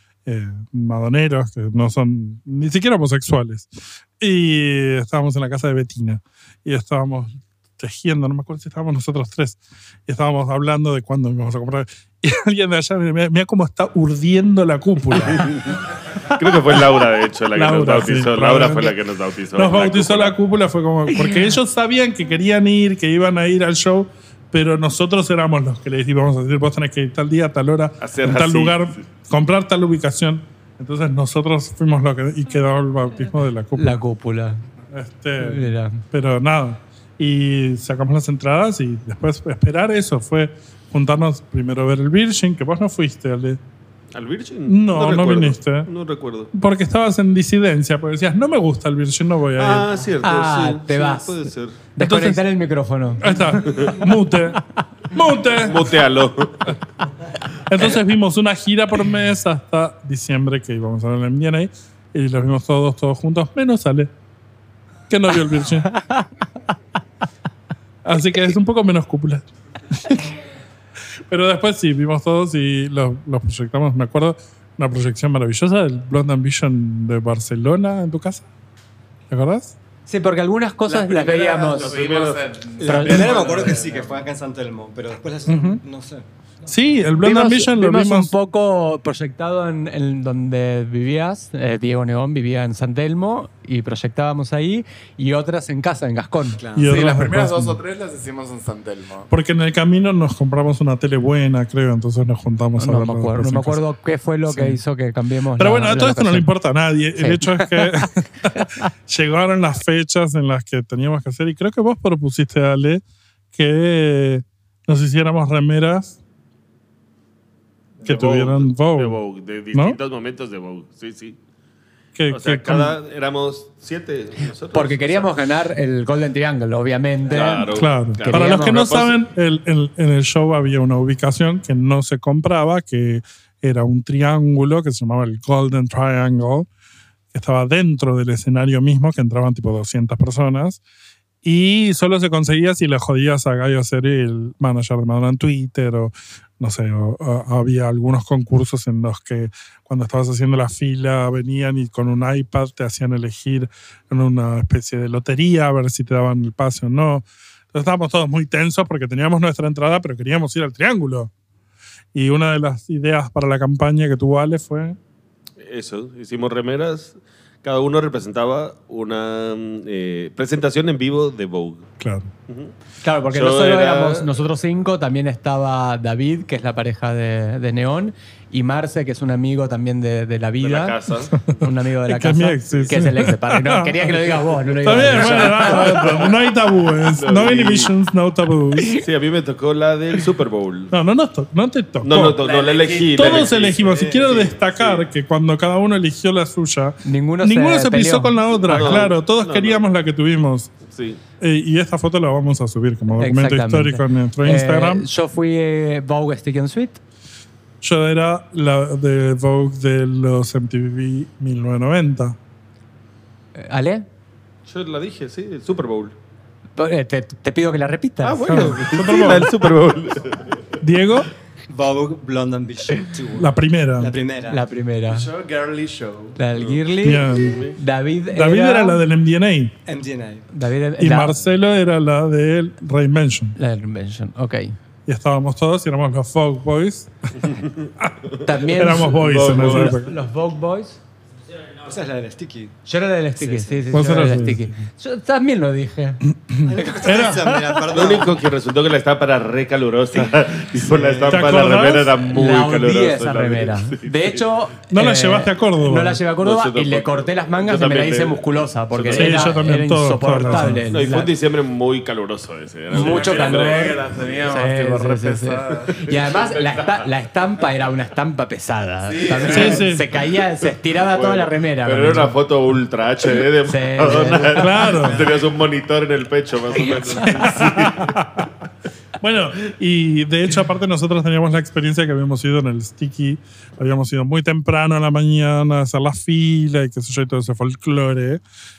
eh, madoneros, que no son ni siquiera homosexuales. Y estábamos en la casa de Betina y estábamos tejiendo, no me acuerdo si estábamos nosotros tres, y estábamos hablando de cuándo íbamos a comprar. Y alguien de allá, mira, mira cómo está urdiendo la cúpula. Creo que fue Laura, de hecho, la que nos Laura, sí, bautizó. Laura fue probablemente. la que nos bautizó. Nos bautizó cúpula. la cúpula, fue como, porque ellos sabían que querían ir, que iban a ir al show, pero nosotros éramos los que les íbamos a decir, vos tenés que ir tal día, tal hora, Hacer en tal así, lugar, sí. comprar tal ubicación. Entonces nosotros fuimos los que... Y quedó el bautismo de la cúpula. La cúpula. Este, Mira. pero nada. Y sacamos las entradas y después esperar eso fue juntarnos primero a ver el Virgin, que vos no fuiste, Ale. ¿Al Virgin? No, no recuerdo. viniste. No recuerdo. Porque estabas en disidencia, porque decías, no me gusta el Virgin, no voy a ir. Ah, cierto. Ah, sí, te sí, vas. Puede ser. Desconectar el micrófono. Ahí está, mute. Mute. Mutealo. Entonces vimos una gira por mes hasta diciembre que íbamos a ver en MDNA y los vimos todos, todos juntos, menos Ale, que no vio el Virgin. Así que es un poco menos cúpula. Pero después sí, vimos todos y los, los proyectamos, me acuerdo, una proyección maravillosa del Blonde Ambition de Barcelona en tu casa. ¿Te acordás? Sí, porque algunas cosas las, veíamos. La primera me acuerdo que sí, que fue acá en San Telmo, pero después las- no sé. Sí, el Blonde Vimos, Ambition lo vimos vimos. un poco proyectado en, en donde vivías. eh, Diego Neón vivía en San Telmo y proyectábamos ahí. Y otras en casa, en Gascón. y Sí, otras las primeras después. dos o tres las hicimos en San Telmo. Porque en el camino nos compramos una tele buena, creo, entonces nos juntamos a No, ver me las acuerdo, no me cosas. acuerdo qué fue lo que Sí. hizo que cambiemos. Pero la- bueno, a la todo esto no le locación. importa a nadie. Sí. El hecho es que llegaron las fechas en las que teníamos que hacer, y creo que vos propusiste, Ale, que nos hiciéramos remeras que De tuvieran De Vogue. Vogue, de ¿No? distintos momentos de Vogue. Sí, sí. Que- O sea, que- cada éramos siete nosotros. Porque queríamos O sea, ganar el Golden Triangle, obviamente. Claro. Claro. Claro. Para los Queríamos que no pues una cosa- saben, el- el- en el show había una ubicación que no se compraba, que era un triángulo que se llamaba el Golden Triangle, que estaba dentro del escenario mismo, que entraban tipo 200 personas, y solo se conseguía si le jodías a Gallo ser el manager de Madonna en Twitter, o no sé, o- o había algunos concursos en los que cuando estabas haciendo la fila venían y con un iPad te hacían elegir en una especie de lotería a ver si te daban el pase o no. Entonces estábamos todos muy tensos porque teníamos nuestra entrada, pero queríamos ir al triángulo. Y una de las ideas para la campaña que tuvo Ale fue. Eso, hicimos remeras. Cada uno representaba una mm, eh, presentación en vivo de Vogue. Claro. Claro, porque Yo no solo era- éramos nosotros cinco, también estaba David, que es la pareja de, de Neón, y Marce, que es un amigo también de, de la De vida. la casa. Un amigo de la Que casa. es mi ex, sí, que sí. es el ex de Parry. No, quería que lo digas vos, no lo Está digas bien, yo. bueno, nada, no hay tabúes. Lo No hay vi. divisions, no tabúes. Sí, a mí me tocó la del Super Bowl. No, no, nos to- no te tocó. No, no, to- no, la elegí. la Todos elegí. elegimos. Y quiero Sí, destacar sí. que cuando cada uno eligió la suya, Ninguno, ninguno se, peleó. pisó con la otra. No, claro, todos no, queríamos la que tuvimos. Sí. Eh, y esta foto la vamos a subir como documento Exactamente. histórico en nuestro Eh, Instagram. yo fui eh, Vogue Stick and Sweet. Yo era la de Vogue de los MTV 1990. Eh, ¿Ale? Yo la dije, sí, el Super Bowl. eh, Te, te pido que la repitas. Ah, bueno. Claro. Sí, la del Super Bowl. Diego, Vogue Blonde Ambition 2. la primera. La primera. La primera. Yo, Girly Show. La del Girly. Bien. David, David era, la del MDNA MDNA. David y la- Marcelo era la del Ray Mansion. La del Invention, ok. Y estábamos todos y éramos los Vogue Boys. También Éramos boys en Vogue esa Boys. época. los Vogue Boys. Esa es la del Sticky. Yo era la del sticky, sí, sí, yo Vos era la eras del la del sticky. Yo también lo dije. Esa, mira, Lo perdón. único que resultó que la estampa era re calurosa. Y por la ¿Te estampa de la acordás? remera era muy la odié calurosa. esa la remera. verdad. Sí, De sí. hecho... eh, No la llevaste a Córdoba. No la llevé a Córdoba No, yo y le tampoco. corté las mangas Yo y me la también hice le- musculosa porque también. era, Sí, yo también, era todos, todos la insoportable. No, y fue La- un diciembre muy caluroso ese. era mucho muy calor. negras teníamos, tipo, re pesadas. Y además la, esta- la estampa era una estampa pesada. También Sí, sí. Se caía, se estiraba toda la remera. Pero con era eso. una foto ultra HD de Sí, Madonna. sí. Claro. Tenías un monitor en el pecho, más o menos. Bueno, y de hecho, aparte, nosotros teníamos la experiencia que habíamos ido en el Sticky. Habíamos ido muy temprano a la mañana a hacer la fila y qué sé yo, y todo ese folclore.